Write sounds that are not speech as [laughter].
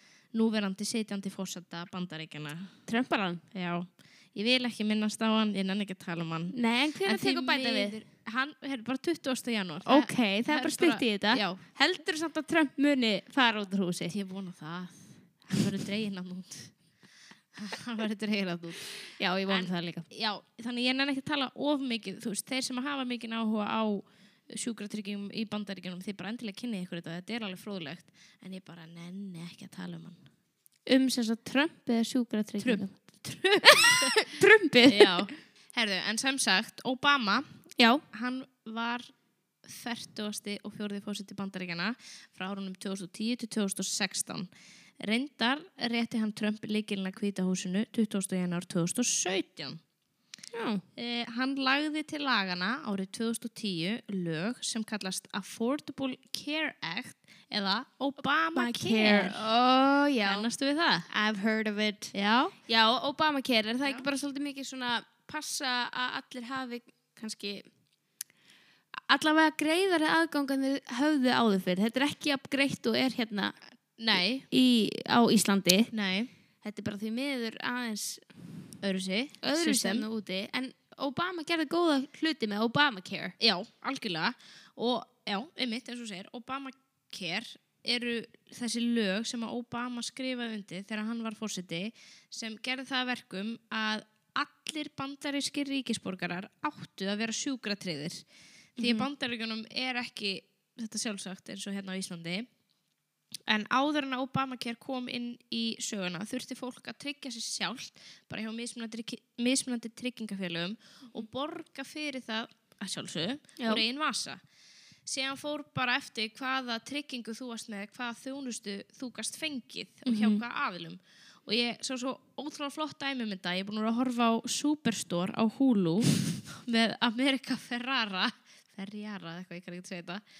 núverandi sitjandi fórsetta bandaríkjana Trömparan. já, ég vil ekki minnast á hann ég nenni ekki að tala um hann Nei, en hvernig En því tekur bæta við? miður- hann er bara 20. janúar Ok, það er bara stutt í þetta. já, Heldur samt að Trump muni fara út úr húsi? ég vona það hann verður dregin að nút hann verður dregin að nút Já, ég vona En- það líka. já, þannig ég nenni ekki að tala of mikið þú veist, þeir sem hafa mikið áhuga á sjúkratryggjum í bandaríkjunum þeir bara endilega kynnið ykkur þetta, þetta er alveg fróðlegt en ég bara nenni ekki að tala um hann Um sem svo Trump eða sjúkratryggingum? Trump. [laughs] Trumpið? já, herðu, en sem sagt Obama, Já. hann var 40. og 4. fórseti bandaríkjana frá árunum 2010 til 2016 reyndar rétti hann Trump líkilina kvítahúsinu 20. januar 2017 Já. Eh, hann lagði til lagana árið 2010 lög sem kallast Affordable Care Act eða Obamacare. Ó, Oh, já. Kannastu við það? I've heard of it. Já. Já, Obamacare, er það Já. ekki bara svolítið mikið svona passa að allir hafi kannski allavega greiðari aðgangan þau höfðu áður fyrir. Þetta er ekki að greitt og er hérna Nei, í, á Íslandi. nei, Þetta er bara því miður aðeins öðru sig. öðru sem það úti. En Obama gerði góða hluti með Obamacare. Já, algjörlega. Og já, einmitt eins og þú segir, Obamacare eru þessi lög sem að Obama skrifaði undir þegar hann var fórseti sem gerði það að verkum að allir bandaríski ríkisborgarar áttu að vera sjúkratriðir. Því mm Mhm. bandaríkunum er ekki þetta sjálfsagt eins og hérna á Íslandi. En áður en að Obamacare kom inn í söguna þurfti fólk að tryggja sér sjálft bara hjá mismunandi, ríki- mismunandi tryggingafélögum og borga fyrir það að sjálfsögðu Já. úr einn vasa. Síðan fór bara eftir hvaða tryggingu þú varst með, hvaða þjónustu þú gast fengið og hjá Mhm. hvaða aðilum. Og ég svo svo ótrúlega flott dæmi um þetta, ég er búin að vera að horfa á Superstore á [laughs] Hulu með America Ferrara, Ferrara, eitthvað ég kann ekki að segja þetta,